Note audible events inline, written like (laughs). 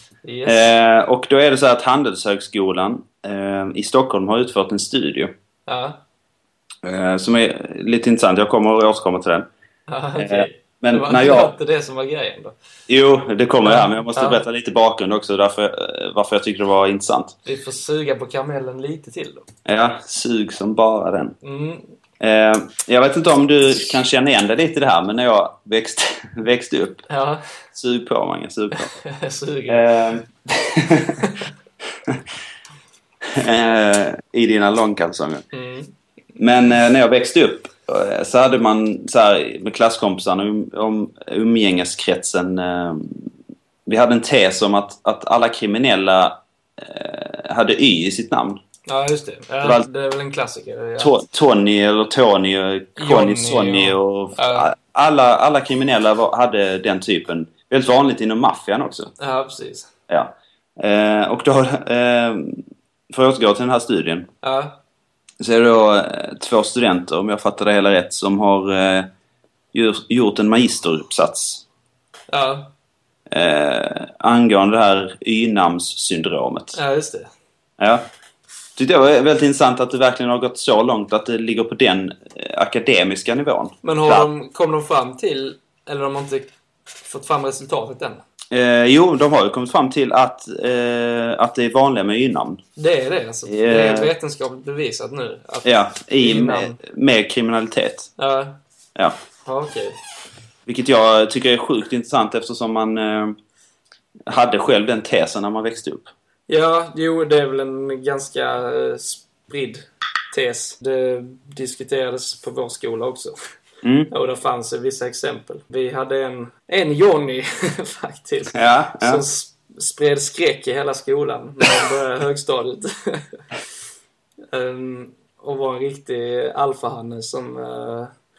Yes. Eh, och då är det så att Handelshögskolan eh, i Stockholm har utfört en studie Ja. eh, som är lite intressant. Jag kommer att återkomma till den. Ja, Eh, okej. men det var när jag... inte det som var grejen då. Jo, det kommer jag. Men jag måste Ja. berätta lite bakgrund också därför, eh, varför jag tycker det var intressant. Vi får suga på karamellen lite till då. Ja, sug som bara den. Mm. Eh, jag vet inte om du kan känna igen dig lite i det här, men när jag växte, (laughs) växte upp... Ja, (laughs) Sug på, Mange. Sug på. suger. Eh, (laughs) eh, I dina långkalsonger. Mm. Men eh, när jag växte upp eh, så hade man så här, med klasskompisarna um, om umgängeskretsen... Eh, vi hade en tes om att, att alla kriminella eh, hade Y i sitt namn. Ja, just det. Det var- Ja, det är väl en klassiker. Ja. To- Tony eller Tony och Conny, Johnny Sonny och- och... Ja. Alla, alla kriminella var, hade den typen. Väldigt vanligt inom maffian också. Ja, precis. Ja. Eh, och då, eh, för att återgå till den här studien, Ja, så är det då eh, två studenter, om jag fattar det hela rätt, som har eh, gjort, gjort en magisteruppsats ja, eh, angående det här Y-namnssyndromet. ja just det. Ja. Tyckte jag var väldigt intressant att det verkligen har gått så långt att det ligger på den eh, akademiska nivån. Men har Ja. de, kom de fram till, eller de har inte fått fram resultatet än? Eh, jo, de har ju kommit fram till att, eh, att det är vanliga med Y-namn. Det är det alltså. Ja. Det är helt vetenskapligt bevisat nu. Att, Eh. Ja, i, med, Y-namn. med kriminalitet. ja, Ja. ja okej. Vilket jag tycker är sjukt intressant eftersom man eh, hade själv den tesen när man växte upp. Ja, jo, det är väl en ganska eh, spridd tes. Det diskuterades på vår skola också. (laughs) Mm. Och där fanns det vissa exempel. Vi hade en, en Johnny (laughs) faktiskt. Ja, ja. Som s- spred skräck i hela skolan när de började högstadiet. (laughs) Ehm, och var en riktig alfahanne som uh,